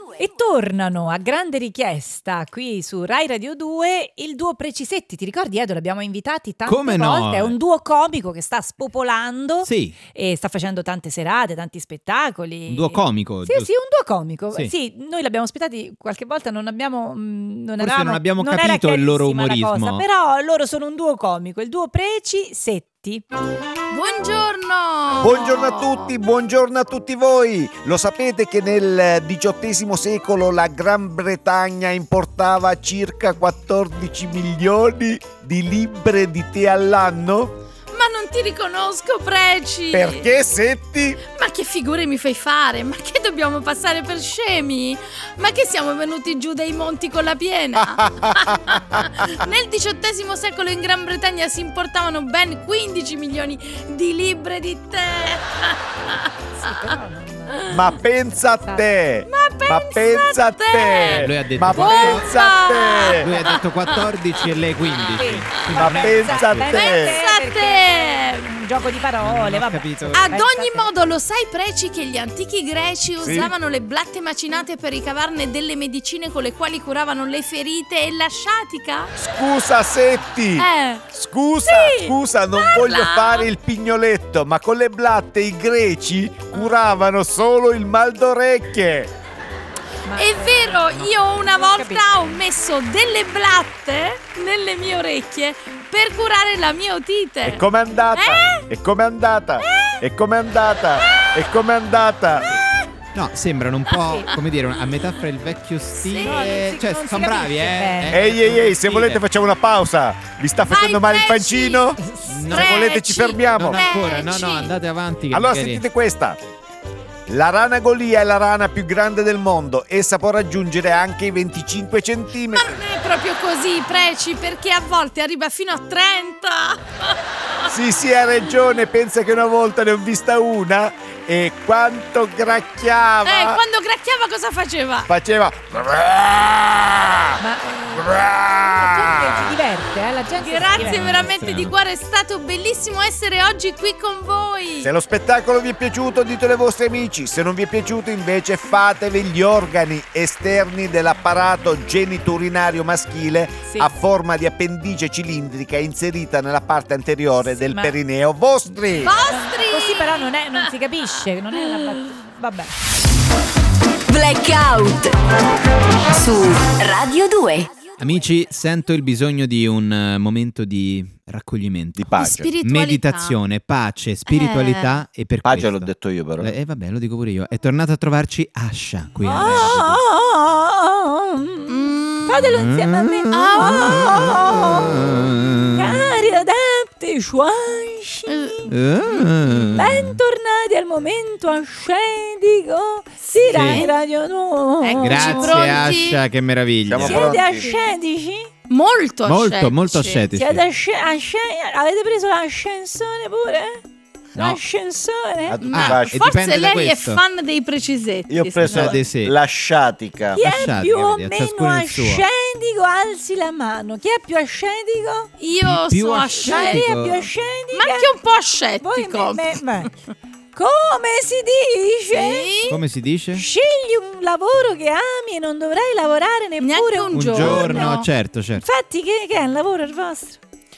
E tornano a grande richiesta qui su Rai Radio 2 il duo Precisetti. Ti ricordi, Edo? L'abbiamo invitati tante Come no? volte. È un duo comico che sta spopolando Sì, e sta facendo tante serate, tanti spettacoli. un duo comico. Sì, giusto? sì, un duo comico. Sì. Sì, noi l'abbiamo ospitati qualche volta, non abbiamo. mh, Non, Forse eravamo- non abbiamo era capito il loro chiarissima la umorismo. cosa, però loro sono un duo comico, il duo Preci Setti. Buongiorno. Buongiorno a tutti, buongiorno a tutti voi. Lo sapete che nel XVIII secolo la Gran Bretagna importava circa 14 milioni di libbre di tè all'anno? Ma non ti riconosco, Preci. Perché setti? Ma che figure mi fai fare? Ma che dobbiamo passare per scemi? Ma che siamo venuti giù dai monti con la piena? Nel XVIII secolo in Gran Bretagna si importavano ben 15 milioni di libbre di tè. Ma pensa a te! Ma pensa a te! Eh, Lui ha detto Ma Bomba! pensa a Lui te! ha detto 14 e lei 15. Ma pensa a Pensa te! a te! perché è Un gioco di parole, Non ho vabbè. capito. Ad Pensa ogni a te. modo, lo sai, Preci, che gli antichi greci usavano le blatte macinate per ricavarne delle medicine con le quali curavano le ferite e la sciatica? Scusa Setti! Eh. Scusa, Sì, scusa, non parla. voglio fare il pignoletto, ma con le blatte i greci curavano solo il mal d'orecchie. Ma- È vero, no, io una non ho volta capito. ho messo delle blatte nelle mie orecchie per curare la mia otite. E com'è andata? Eh? E com'è andata? E com'è andata? E com'è andata? Eh? No, sembrano un po', Sì. come dire, una- a metà fra il vecchio stile. non si- cioè, non si sono bravi, capisce eh. bene. Eh, Ehi, ehi, ehi, se stile. volete facciamo una pausa. Vi sta facendo male il Preci. pancino? No. Se volete ci fermiamo. Non Eh, ancora, no, Preci. no, andate avanti. che Allora magari- sentite questa. La rana Golia è la rana più grande del mondo. Essa può raggiungere anche i 25 Ma centimetri. non è proprio così, Preci, perché a volte arriva fino a Ah, 30. Sì, sì, ha ragione. Pensa che una volta ne ho vista una e quanto Eh, gracchiava. quando gracchiava cosa faceva? Faceva. Ma Ah. eh, si diverte, eh, la gente si diverte. Grazie veramente di strano. cuore, è stato bellissimo essere oggi qui con voi. Se lo spettacolo vi è piaciuto, ditelo ai vostri amici. Se non vi è piaciuto, invece, fatevi gli organi esterni dell'apparato geniturinario maschile Sì. a forma di appendice cilindrica inserita nella parte anteriore Sì, del ma- perineo. Vostri! Vostri! Così però non, è, non si capisce, non è una bat- Vabbè. Blackout su Radio 2. Amici, sento il bisogno di un eh, momento di raccoglimento. Di pace. Spiritualità. Meditazione, pace, spiritualità Eh. e per Pace questo. l'ho detto io, però. Eh vabbè, lo dico pure io. È tornato a trovarci Asha qui. a Oh, Reddit. oh, oh, oh, oh. Mm. Fatelo insieme a me. Oh, Mm. Cari adepti, shuanshi. Eh. Bentornati al momento ascetico si Rai Radio 2. Eh, Ecco. Grazie Pronti? Asha, che meraviglia. Siamo Siete Pronti. ascetici? Molto Molto, ascetici. molto ascetici. Siete asce- asce- avete preso l'ascensore pure? L'ascensore? Ad- Ma Ah, e forse dipende da lei questo. è fan dei precisetti. Io ho preso Eh, secondo me. dei- sì. l'asciatica. Chi è Lasciate, più o vedi, a meno ciascuno il suo. ascendico? Alzi la mano. Chi è più ascendico? Io Più sono ascetico. ascetica. Maria è Dico- più ascendica? Ma anche un po' Voi ascettico. me- me- ma- Come si dice? Sì? Come si dice? Scegli un lavoro che ami e non dovrai lavorare neppure Neanche un un Un giorno. giorno, certo, certo. Infatti, che, che è un lavoro il vostro?